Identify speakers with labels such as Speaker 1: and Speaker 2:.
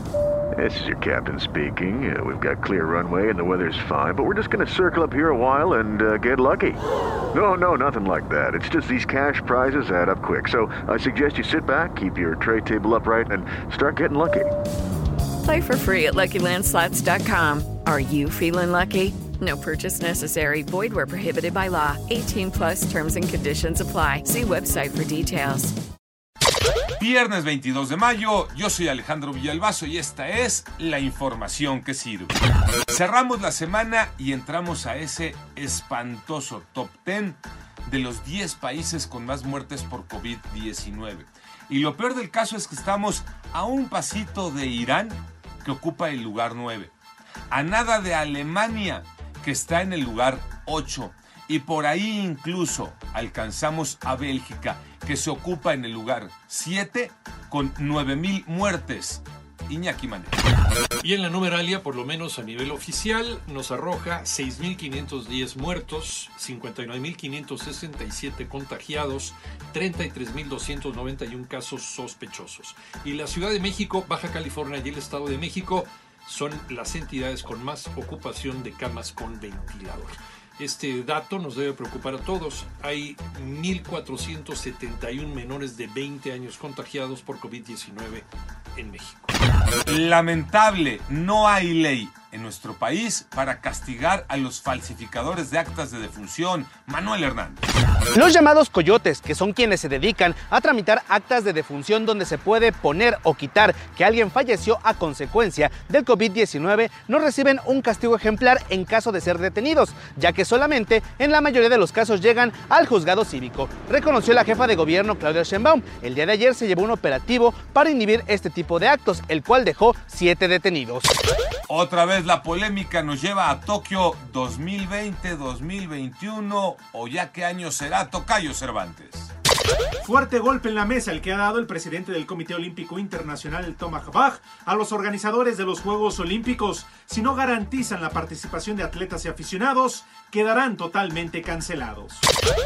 Speaker 1: This is your captain speaking. Uh, we've got clear runway and the weather's fine, but we're just going to circle up here a while and uh, get lucky. No, no, nothing like that. It's just these cash prizes add up quick. So I suggest you sit back, keep your tray table upright, and start getting lucky.
Speaker 2: Play for free at LuckyLandSlots.com. Are you feeling lucky? No purchase necessary. Void where prohibited by law. 18 plus terms and conditions apply. See website for details.
Speaker 3: Viernes 22 de mayo, yo soy Alejandro Villalbazo y esta es la información que sirve. Cerramos la semana y entramos a ese espantoso top 10 de los 10 países con más muertes por COVID-19. Y lo peor del caso es que estamos a un pasito de Irán, que ocupa el lugar 9, a nada de Alemania, que está en el lugar 8, y por ahí incluso alcanzamos a Bélgica, que se ocupa en el lugar 7 con 9.000 muertes. Iñaki Manero.
Speaker 4: Y en la numeralia, por lo menos a nivel oficial, nos arroja 6.510 muertos, 59.567 contagiados, 33.291 casos sospechosos. Y la Ciudad de México, Baja California y el Estado de México son las entidades con más ocupación de camas con ventilador. Este dato nos debe preocupar a todos. Hay 1.471 menores de 20 años contagiados por COVID-19 en México.
Speaker 3: Lamentable, no hay ley en nuestro país para castigar a los falsificadores de actas de defunción. Manuel Hernández.
Speaker 5: Los llamados coyotes, que son quienes se dedican a tramitar actas de defunción donde se puede poner o quitar que alguien falleció a consecuencia del COVID-19, no reciben un castigo ejemplar en caso de ser detenidos, ya que solamente en la mayoría de los casos llegan al juzgado cívico. Reconoció la jefa de gobierno Claudia Sheinbaum. El día de ayer se llevó un operativo para inhibir este tipo de actos, el cual dejó siete detenidos.
Speaker 3: Otra vez la polémica nos lleva a Tokio 2020-2021 o ya qué año será Tocayo Cervantes.
Speaker 6: Fuerte golpe en la mesa el que ha dado el presidente del Comité Olímpico Internacional, Thomas Bach, a los organizadores de los Juegos Olímpicos. Si no garantizan la participación de atletas y aficionados, quedarán totalmente cancelados.